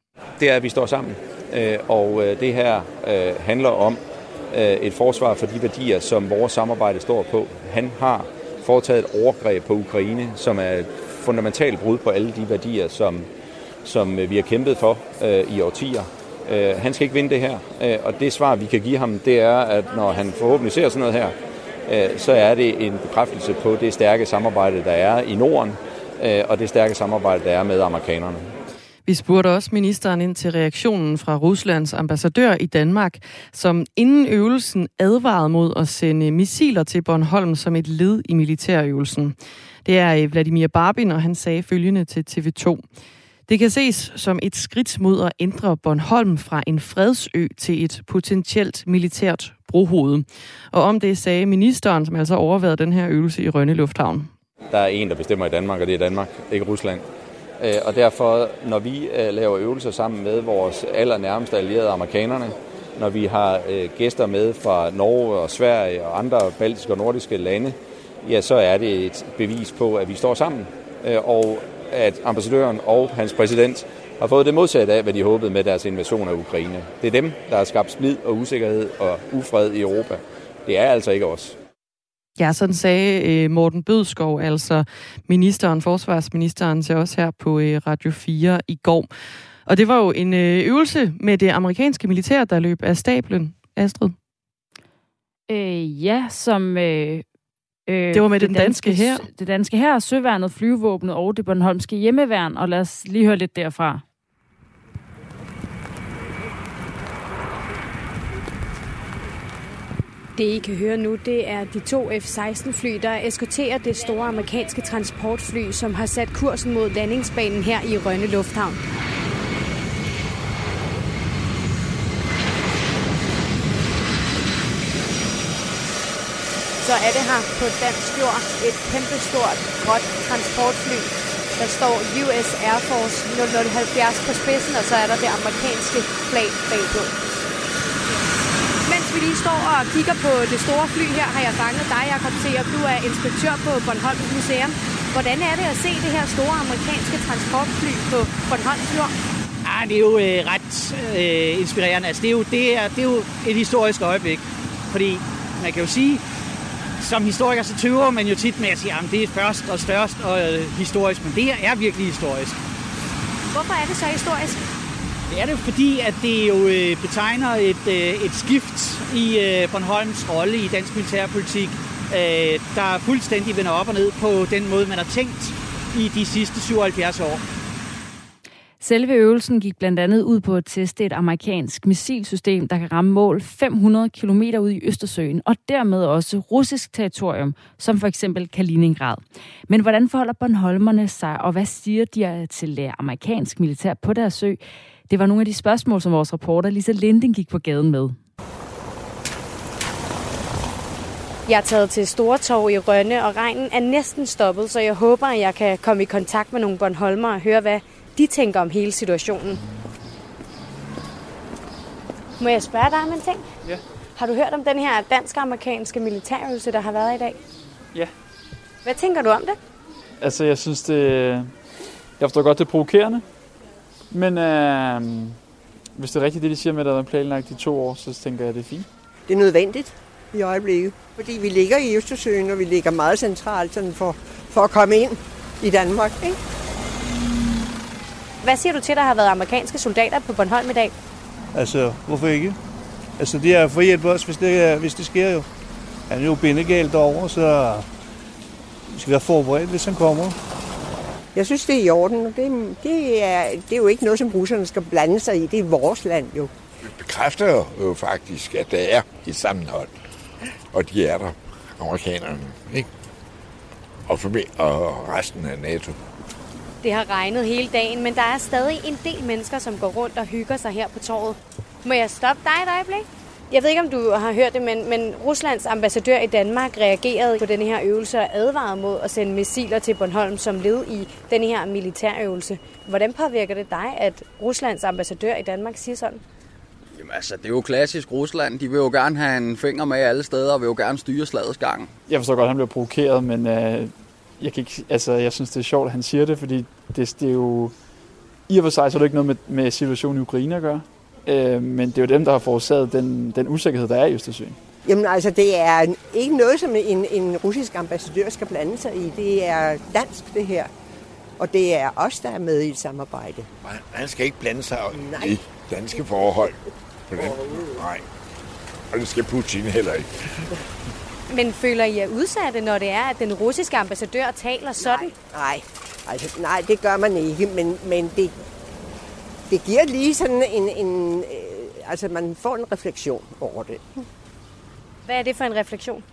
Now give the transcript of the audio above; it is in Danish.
Det er, at vi står sammen, Øh, og øh, det her øh, handler om et forsvar for de værdier, som vores samarbejde står på. Han har foretaget et overgreb på Ukraine, som er et fundamentalt brud på alle de værdier, som, som vi har kæmpet for i årtier. Han skal ikke vinde det her, og det svar, vi kan give ham, det er, at når han forhåbentlig ser sådan noget her, så er det en bekræftelse på det stærke samarbejde, der er i Norden, og det stærke samarbejde, der er med amerikanerne. Vi spurgte også ministeren ind til reaktionen fra Ruslands ambassadør i Danmark, som inden øvelsen advarede mod at sende missiler til Bornholm som et led i militærøvelsen. Det er øh, Vladimir Barbin, og han sagde følgende til TV2. Det kan ses som et skridt mod at ændre Bornholm fra en fredsø til et potentielt militært brohoved. Og om det sagde ministeren, som altså overvejede den her øvelse i Rønne Lufthavn. Der er en, der bestemmer i Danmark, og det er Danmark, ikke Rusland. Øh, og derfor, når vi øh, laver øvelser sammen med vores allernærmeste allierede amerikanerne, når vi har øh, gæster med fra Norge og Sverige og andre baltiske og nordiske lande, ja, så er det et bevis på, at vi står sammen, øh, og at ambassadøren og hans præsident har fået det modsatte af, hvad de håbede med deres invasion af Ukraine. Det er dem, der har skabt splid og usikkerhed og ufred i Europa. Det er altså ikke os. Ja, sådan sagde øh, Morten Bødskov, altså ministeren, forsvarsministeren, til os her på øh, Radio 4 i går. Og det var jo en øh, øvelse med det amerikanske militær, der løb af stablen. Astrid? Øh, ja, som... Øh, øh, det var med den danske, danske her. Det danske her, Søværnet, Flyvevåbnet og det Bornholmske hjemmeværn. Og lad os lige høre lidt derfra. Det, I kan høre nu, det er de to F-16-fly, der eskorterer det store amerikanske transportfly, som har sat kursen mod landingsbanen her i Rønne Lufthavn. Så er det her på dansk jord et kæmpestort gråt transportfly. Der står US Air Force 0070 på spidsen, og så er der det amerikanske flag bagpå vi lige står og kigger på det store fly her, har jeg fanget dig, Jacob Seer. Du er inspektør på Bornholms Museum. Hvordan er det at se det her store amerikanske transportfly på Bornholms jord? Ah, det er jo øh, ret øh, inspirerende. Altså, det, er jo, det, er, det er jo et historisk øjeblik. Fordi man kan jo sige, som historiker så tøver man jo tit med at sige, at det er først og størst og øh, historisk, men det her er virkelig historisk. Hvorfor er det så historisk? Det er det fordi, at det jo øh, betegner et, øh, et skift i øh, Bornholms rolle i dansk militærpolitik, der fuldstændig vender op og ned på den måde, man har tænkt i de sidste 77 år. Selve øvelsen gik blandt andet ud på at teste et amerikansk missilsystem, der kan ramme mål 500 km ud i Østersøen, og dermed også russisk territorium, som for eksempel Kaliningrad. Men hvordan forholder Bornholmerne sig, og hvad siger de til amerikansk militær på deres sø? Det var nogle af de spørgsmål, som vores reporter Lisa Linding gik på gaden med. Jeg er taget til Stortorv i Rønne, og regnen er næsten stoppet, så jeg håber, at jeg kan komme i kontakt med nogle Bornholmer og høre, hvad de tænker om hele situationen. Må jeg spørge dig om en ting? Ja. Har du hørt om den her dansk-amerikanske militærøvelse, der har været i dag? Ja. Hvad tænker du om det? Altså, jeg synes, det... Jeg forstår godt, det er provokerende. Men øh, hvis det er rigtigt, det de siger med, at der er planlagt i to år, så tænker jeg, at det er fint. Det er nødvendigt i øjeblikket, fordi vi ligger i Østersøen, og vi ligger meget centralt sådan for, for at komme ind i Danmark. Ikke? Hvad siger du til, at der har været amerikanske soldater på Bornholm i dag? Altså, hvorfor ikke? Altså, det er for hjælp os, hvis det, hvis det sker jo. Han er jo bindegalt derovre, så vi skal være forberedt, hvis han kommer. Jeg synes, det er i orden. Det, det, er, det er jo ikke noget, som russerne skal blande sig i. Det er vores land jo. Det bekræfter jo faktisk, at der er et sammenhold. Og de er der, amerikanerne. Ikke? Og, for, og resten af NATO. Det har regnet hele dagen, men der er stadig en del mennesker, som går rundt og hygger sig her på torvet. Må jeg stoppe dig et øjeblik? Jeg ved ikke, om du har hørt det, men, men Ruslands ambassadør i Danmark reagerede på denne her øvelse og advarede mod at sende missiler til Bornholm som led i denne her militærøvelse. Hvordan påvirker det dig, at Ruslands ambassadør i Danmark siger sådan? Jamen altså, det er jo klassisk Rusland. De vil jo gerne have en finger med alle steder, og vil jo gerne styre slagets gang. Jeg forstår godt, at han bliver provokeret, men øh, jeg, kan ikke, altså, jeg synes, det er sjovt, at han siger det, fordi det, det er jo... I og for sig så er det ikke noget med, med situationen i Ukraine at gøre, øh, men det er jo dem, der har forårsaget den, den usikkerhed, der er i Østersøen. Jamen altså, det er ikke noget, som en, en russisk ambassadør skal blande sig i. Det er dansk, det her. Og det er os, der er med i et samarbejde. Han skal ikke blande sig Nej. i danske forhold. På den. Nej. Og det skal Putin heller ikke. Men føler I jer udsatte, når det er, at den russiske ambassadør taler sådan? Nej, nej, altså, nej det gør man ikke, men, men det, det giver lige sådan en, en... Øh, altså, man får en refleksion over det. Hvad er det for en refleksion?